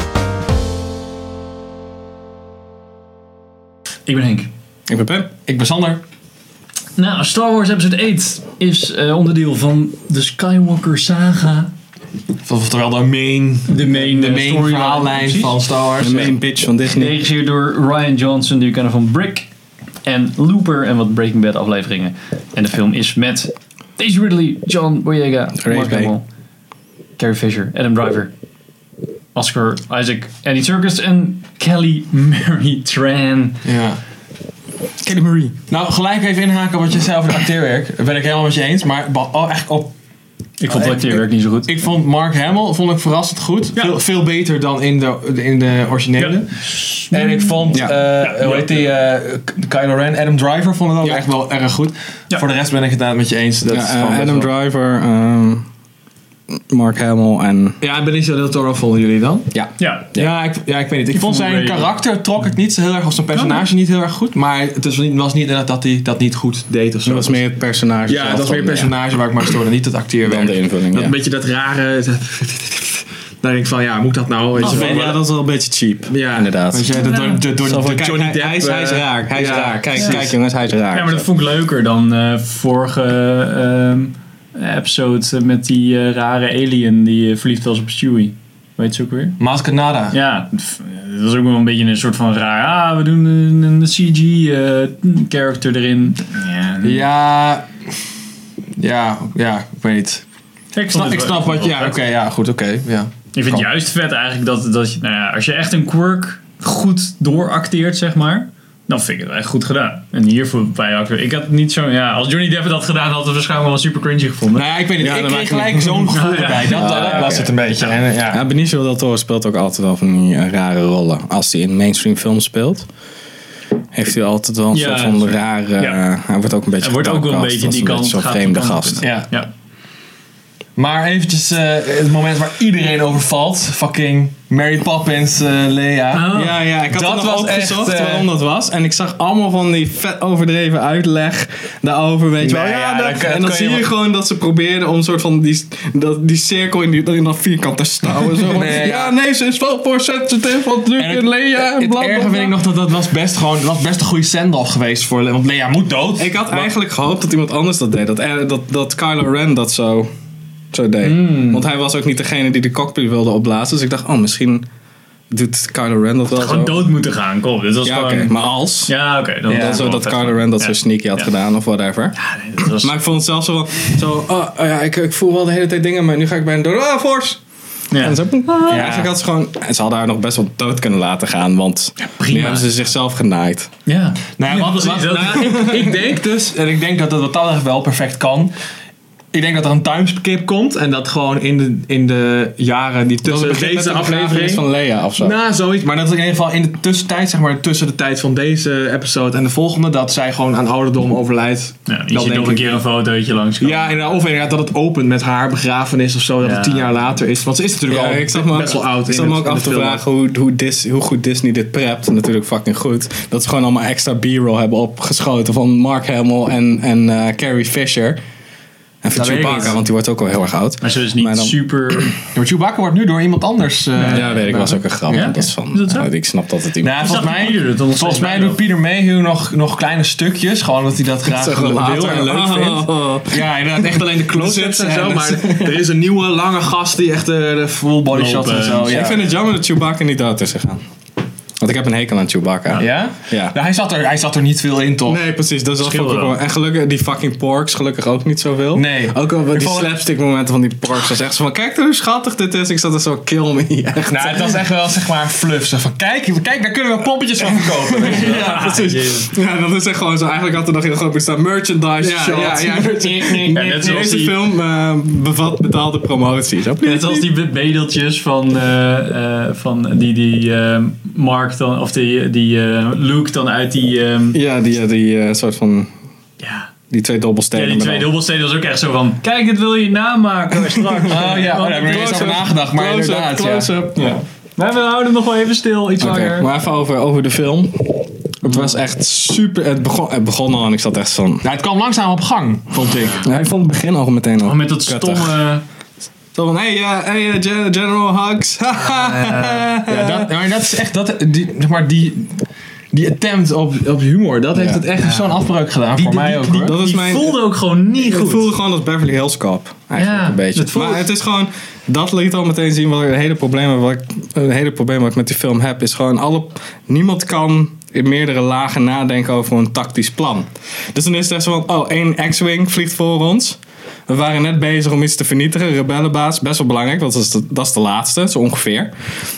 Ik ben Henk. Ik ben Pim. Ik ben Sander. Nou, Star Wars Episode 8 is eh, onderdeel van de Skywalker saga. Dat was toch wel de main, De main, eh, de main verhaallijn van Star Wars. eh, De main bitch van Disney. Geregisseerd door Ryan Johnson, die we kennen van Brick en Looper en wat Breaking Bad afleveringen. En de film is met Daisy Ridley, John Boyega, Ray Mark Bay. Hamill, Carrie Fisher, Adam Driver, Oscar Isaac, Andy Serkis en Kelly Mary Tran. Ja. Kelly Marie. Nou, gelijk even inhaken op wat je zei over het acteerwerk. Daar ben ik helemaal met je eens. Maar ba- oh, eigenlijk op, Ik Oh, vond het werk niet zo goed. ik vond Mark Hamill vond ik verrassend goed. Ja. Veel, veel beter dan in de, in de originele. En ik vond, Ja. eh hoe heet die, eh, Ky- Kylo Ren, Adam Driver vond ik ook Ja. echt wel erg goed. Ja. Voor de rest ben ik het inderdaad met je eens. Dat is Ja, gewoon eh, best Adam wel- Driver, ehm, Mark Hamill en... Ja, Benicio Del Toro vonden jullie dan? Ja. Ja, Ja, ik, ja, ik weet niet. Ik, vond vond zijn Ray- karakter trok het niet zo heel erg, of zijn personage niet heel erg goed. Maar het is niet- was niet inderdaad dat hij dat niet goed deed of zo. Dat was meer het personage. ja, zelf dat was meer dan- het personage waar ik maar stoorde, niet het acteerwerk. Dan de invulling, Dat ja. een beetje dat rare... Daar denk ik van, ja, moet dat nou? Weet je Ja, wel. ja, dat was wel een beetje cheap. Ja, inderdaad. Weet je, dat Dus, eh, door, door, door, Zo van, door kijk, Johnny hij- Depp... Hij is, hij is eh, raar. Hij is ja, raar. Kijk, precies. kijk jongens, hij is raar. Ja, maar dat vond ik leuker dan eh, vorige ehm, episode met die eh, rare alien die eh, verliefd was op Stewie. Weet je ook weer? Mascanada. Ja, pff, dat was ook wel een beetje een soort van raar. Ah, we doen een, een CG-character erin. Ja, Ja... Ja, ja, ik weet niet. ik, Nou, Ik snap, ik snap wat... Ja, oké, ja, goed, oké. ja. Nou Ik vind het juist vet eigenlijk dat, dat je, nou ja, als je echt een quirk goed dooracteert, zeg maar. Dan vind ik het echt goed gedaan. En hiervoor bij acteur. Ik had niet zo. Ja, als Johnny Depp dat gedaan had, had het waarschijnlijk wel super cringy gevonden. Nou ja, ik weet niet. Ja, ik dan kreeg maak je- gelijk zo'n gevoel Ja, ja. erbij. Dat, Ja, dat ja, was oké. het een beetje. En, eh, ja. Ja, Benicio Del Toro speelt ook altijd wel van die eh, rare rollen. Als hij in mainstream films speelt, heeft hij altijd wel een Ja, soort van rare... Ja. eh, hij wordt ook een beetje Hij wordt ook wel een gedowncast beetje als die kant. Zo'n gaat vreemde die kant op. gast. Ja. Ja. Maar eventjes eh, het moment waar iedereen over valt. Fucking Mary Poppins, eh Lea. Oh. Ja, ja, ik had Dat dat was nog opgezocht echt, eh, waarom dat was. En ik zag allemaal van die vet overdreven uitleg daarover, weet je Nee, wel. Ja, ja, dat- dat kan- en dat dan kan zie je je wel- gewoon dat ze probeerden om een soort van die, dat, die cirkel in, die, in dat vierkant te stouwen. Zo. Nee, ja. ja. nee, ze is wel voor sensitive, want nu En het- en Lea en Het bla bla, erge bla. vind ik nog dat dat was best gewoon... Dat was best een goede send-off geweest voor Lea. Want Lea moet dood. Ik had eigenlijk gehoopt dat iemand anders dat deed. Dat, eh, dat, dat Kylo Ren dat zo, zo deed. Hmm. Want hij was ook niet degene die de cockpit wilde opblazen. Dus ik dacht, oh, misschien doet Kylo Ren dat wel Gewoon zo. dood moeten gaan, kom. Dit was Ja, gewoon... oké. Maar als... Ja, oké. dan, dan zo wel dat vet. Kylo Ren dat zo sneaky had Ja. gedaan of whatever. Ja, nee, dat was... Maar ik vond het zelfs zo van... Zo, oh, oh ja, ik, ik voel wel de hele tijd dingen, maar nu ga ik bij een door... Ah, force! ja. En zo... ah. Eigenlijk had ze gewoon... Ze hadden haar nog best wel dood kunnen laten gaan, want... prima. Nu hebben ze zichzelf genaaid. Ja. Nou, ja, Ja, wat, precies, wat- dat- nou ja, ik, ik denk dus, en ik denk dat dat wat dat betreft wel perfect kan. Ik denk dat er een timeskip komt en dat gewoon in de, in de jaren die tussen deze aflevering. van Leia of zo. Nou, zoiets. Maar dat is in ieder geval in de tussentijd, zeg maar, tussen de tijd van deze episode en de volgende, dat zij gewoon aan ouderdom overlijdt. Ja, je Dat ziet denk nog een ik. keer een fotootje langs. Ja, en, of inderdaad dat het opent met haar begrafenis of zo, dat Ja. het tien jaar later is. Want ze is natuurlijk Ja, al ik zat me ook, best wel oud. Ik in zat me het- ook in de af te film. vragen hoe, hoe, Dis, hoe goed Disney dit prept. Natuurlijk fucking goed. Dat ze gewoon allemaal extra B-roll hebben opgeschoten van Mark Hamill en, en eh, Carrie Fisher. En van Dat weet ik Chewbacca, niet. want die wordt ook al heel erg oud. Maar ze is niet Maar dan- super... Ja, maar Chewbacca wordt nu door iemand anders. eh, Ja, weet ik, was ook een grap. Ja? want Dat is van, Is dat zo? nou, ik snap dat het iemand... Nou, Ik volgens dacht mij, dat Pieter het nog volgens steeds mij bij doet Peter Mayhew nog, nog kleine stukjes. Gewoon dat hij dat graag Zo wil later. en leuk Oh. vindt. Ja, inderdaad, echt alleen de close-ups Ah. en zo. Maar er is een nieuwe, lange gast die echt eh, de full body shots en zo. Lopen. Ja? Ik vind het jammer dat Chewbacca niet dood is gegaan. Oh, Want ik heb een hekel aan Chewbacca. ja? Ja. Nou, hij, zat er, hij zat er niet veel in, toch? Nee, precies. Dat is Verschil ook wel. wel. En gelukkig die fucking porks, gelukkig ook niet zoveel. Nee. Ook al Ik die vond- slapstick momenten van die porks was echt zo van, kijk hoe schattig dit is. Ik zat er zo, kill me. Echt. Nou, het was echt wel zeg maar fluff. Zo van, kijk, kijk, daar kunnen we poppetjes van verkopen. weet je wel. Ja, precies. Ja, dat is echt gewoon zo. Eigenlijk had er nog heel groot bestaan. Merchandise Ja, shot. ja, ja. Ja, net zoals Deze die- film eh, bevat betaalde promotie. Zo. Net zoals die be- bedeltjes van, eh, eh, van die, die eh, Mark dan, of die, die eh, Luke dan uit die, ehm, Ja, die, eh, die eh, soort van... ja. Die twee dobbelstenen. ja, die twee dubbelstenen was ook echt zo van, kijk dit wil je namaken straks. Oh ja, oh, daar heb ik niet eens over nagedacht. Maar Close-up, inderdaad, ja. close-up. Maar we houden nog wel even stil, iets Oké, langer. maar even over, over de film. Het was echt super. Het begon, het begon al en ik zat echt van. Nou, het kwam langzaam op gang, vond ik. Ja, ik vond het begin al meteen al. Oh, met dat prettig. stomme... Zo van, hey, eh, hey eh, Gen- General Hux. Ja, dat, maar dat is echt, dat, die, zeg maar, die, die attempt op, op humor, dat heeft Ja. het echt zo'n afbreuk gedaan voor die- mij die- ook die- hoor. dat is die mijn- voelde ook gewoon niet Ik goed. voelde gewoon als Beverly Hills Cop. Eigenlijk Ja, een beetje. het voelt- Maar het is gewoon... Dat liet al meteen zien wat ik- het hele probleem wat ik, het hele probleem wat ik met die film heb. Is gewoon alle... Niemand kan in meerdere lagen nadenken over een tactisch plan. Dus dan is het echt zo van... Oh, één X-Wing vliegt voor ons. We waren net bezig om iets te vernietigen. Rebellenbaas, best wel belangrijk. Want dat is de, dat is de laatste, zo ongeveer.